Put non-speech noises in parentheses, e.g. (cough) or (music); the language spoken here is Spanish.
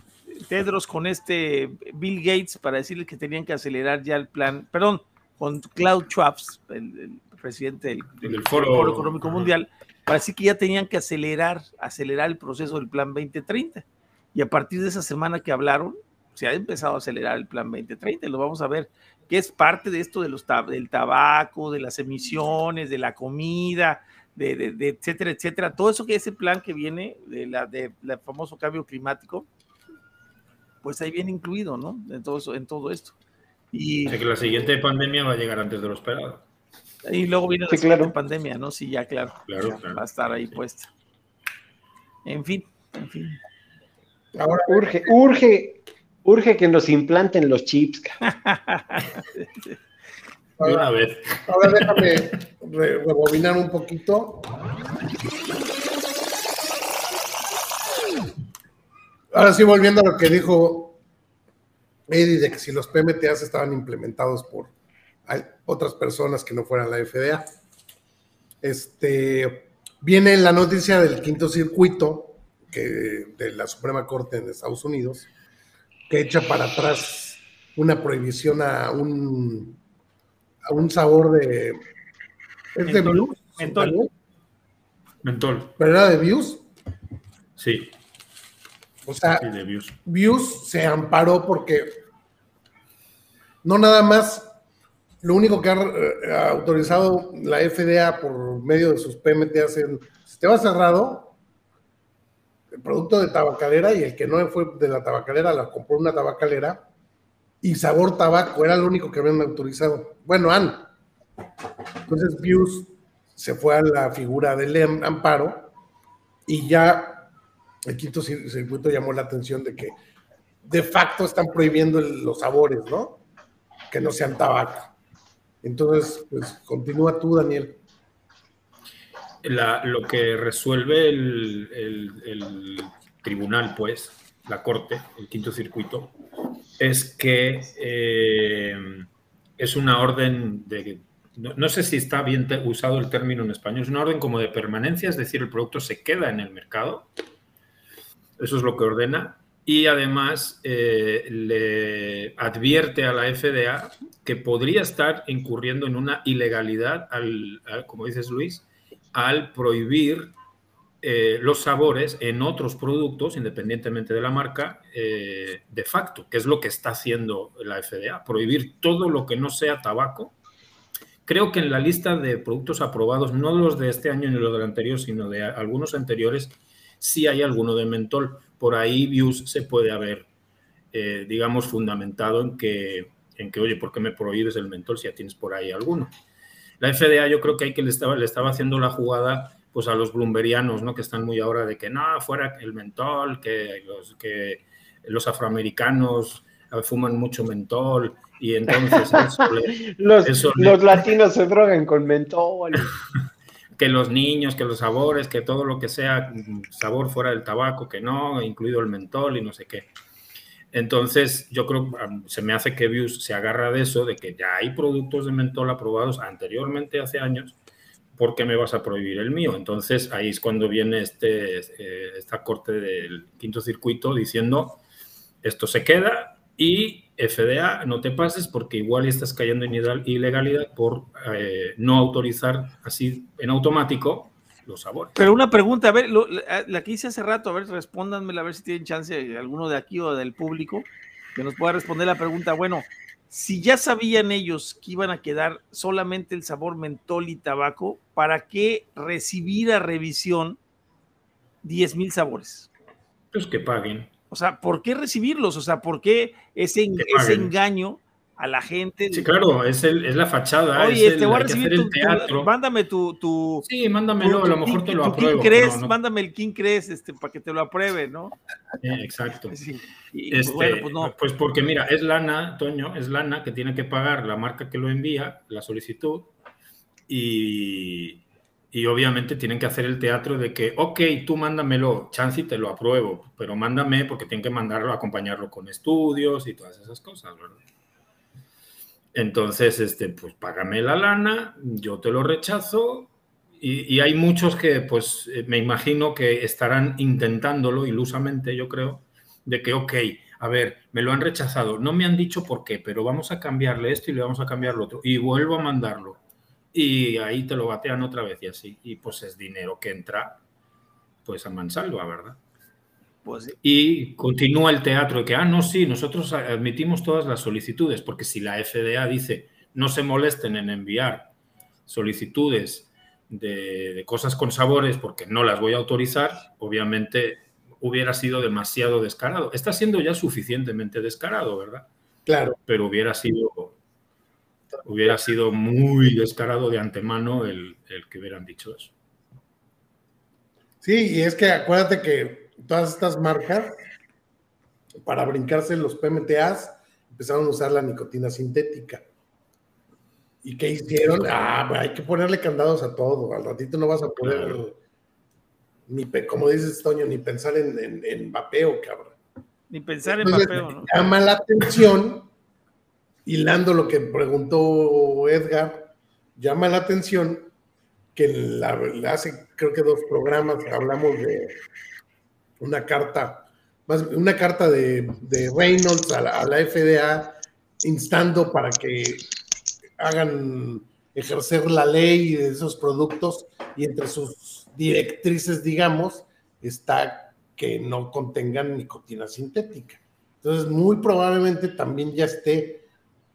Tedros con este Bill Gates para decirle que tenían que acelerar ya el plan, perdón, con Klaus Schwab, el, el presidente del, Del Foro- Foro Económico. Mundial, para decir que ya tenían que acelerar, acelerar el proceso del plan 2030. Y a partir de esa semana que hablaron, se ha empezado a acelerar el plan 2030. y Lo vamos a ver, que es parte de esto de los tab- del tabaco, de las emisiones, de la comida, de, de- de etcétera, etcétera. Todo eso que ese plan que viene de la de la famoso cambio climático, pues ahí viene incluido, ¿no? En todo, eso- en todo esto. Y, O sea que la siguiente pandemia va a llegar antes de lo esperado. y luego viene la Sí, siguiente claro. pandemia, ¿no? Sí, ya, claro. Claro, Ya claro. Va a estar ahí Sí. puesta. En fin, en fin. Ahora, Urge, urge, urge que nos implanten los chips. De una vez. ahora déjame re- rebobinar un poquito. Ahora sí, volviendo a lo que dijo Eddie, de que si los PMTAs estaban implementados por otras personas que no fueran la FDA. Este, viene la noticia del quinto circuito que, de la Suprema Corte en Estados Unidos, que echa para atrás una prohibición a un, a un sabor de... ¿Es de Mentol. Views? Mentol. ¿Pero era de Views? Sí, O sea, sí, de views. Views se amparó porque no nada más, lo único que ha, eh, ha autorizado la FDA por medio de sus PMTAs en sistema cerrado, el producto de tabacalera y el que no fue de la tabacalera, la compró una tabacalera y sabor tabaco, era lo único que habían autorizado. Bueno, han. Entonces Views se fue a la figura del amparo y ya el quinto cir- circuito llamó la atención de que de facto están prohibiendo los sabores, ¿no? Que no sean tabaco. Entonces, pues continúa tú, Daniel. La- lo que resuelve el, tribunal, pues, la corte, el quinto circuito, es que eh, es una orden de. No, sé si está bien usado el término en español, es una orden como de permanencia, es decir, el producto se queda en el mercado. Eso es lo que ordena. Y además eh, le advierte a la FDA que podría estar incurriendo en una ilegalidad, al, al- como dices Luis, al prohibir eh, los sabores en otros productos, independientemente de la marca, eh, de facto, que es lo que está haciendo la FDA, prohibir todo lo que no sea tabaco. Creo que en la lista de productos aprobados, no los de este año ni los del anterior, sino de algunos anteriores, sí hay alguno de mentol. Por ahí Views se puede haber, eh, digamos, fundamentado en que, en que, oye, ¿por qué me prohíbes el mentol si ya tienes por ahí alguno? La FDA yo creo que hay que le estaba, le estaba haciendo la jugada pues a los bloombergianos, ¿no? Que están muy ahora de que no, fuera el mentol, que los, que los afroamericanos eh, fuman mucho mentol y entonces (laughs) eso le- Los, Eso le- los latinos se drogan con mentol. (laughs) que los niños, que los sabores, que todo lo que sea mm, sabor fuera del tabaco, que no, incluido el mentol y no sé qué. Entonces, yo creo, se me hace que Views se agarra de eso, de que ya hay productos de mentol aprobados anteriormente, hace años, ¿por qué me vas a prohibir el mío? Entonces, ahí es cuando viene este, eh, esta corte del quinto circuito diciendo, esto se queda y FDA, no te pases porque igual estás cayendo en ilegalidad por eh, no autorizar así en automático los sabores. Pero una pregunta, a ver, la que hice hace rato, a ver, respóndanme, a ver si tienen chance alguno de aquí o del público que nos pueda responder la pregunta. Bueno, si ya sabían ellos que iban a quedar solamente el sabor mentol y tabaco, ¿para qué recibir a revisión 10 mil sabores? Pues que paguen. O sea, ¿por qué recibirlos? O sea, ¿por qué ese, ese engaño a la gente. Sí, claro, es, el, es la fachada. Oye, es te voy a recibir tu, teatro. mándame tu, tu, Sí, mándamelo, a lo mejor te lo apruebo. ¿Quién crees? Mándame el quién crees este, para que te lo apruebe, ¿no? exacto. Sí. Pues, este, pues, no. pues porque mira, es lana, Toño, es lana que tiene que pagar la marca que lo envía, la solicitud, y, y obviamente tienen que hacer el teatro de que, ok, tú mándamelo, chance y te lo apruebo, pero mándame porque tienen que mandarlo, acompañarlo con estudios y todas esas cosas, ¿verdad? Entonces, este, pues págame la lana, yo te lo rechazo. Y, hay muchos que, pues, eh, me imagino que estarán intentándolo ilusamente, yo creo, de que, ok, a ver, me lo han rechazado, no me han dicho por qué, pero vamos a cambiarle esto y le vamos a cambiar lo otro. Y vuelvo a mandarlo. Y ahí te lo batean otra vez y así, y pues es dinero que entra, pues a mansalva, ¿verdad? Pues, y continúa el teatro de que, ah, no, sí, nosotros admitimos todas las solicitudes, porque si la FDA dice no se molesten en enviar solicitudes de, cosas con sabores porque no las voy a autorizar, obviamente hubiera sido demasiado descarado. Está siendo ya suficientemente descarado, ¿verdad? Claro. Pero hubiera sido, hubiera sido muy descarado de antemano el, el que hubieran dicho eso. Sí, y es que acuérdate que todas estas marcas, para brincarse los PMTAs, empezaron a usar la nicotina sintética. ¿Y qué hicieron? Ah, hay que ponerle candados a todo. Al ratito no vas a poder, ni como dices, Toño, ni pensar en, en, vapeo, cabrón. Ni pensar en vapeo, ¿no? Llama la atención, hilando lo que preguntó Edgar, llama la atención que la, hace, creo que dos programas hablamos de una carta, más, una carta de, Reynolds a la, FDA instando para que hagan ejercer la ley de esos productos y entre sus directrices, digamos, está que no contengan nicotina sintética. Entonces, muy probablemente también ya esté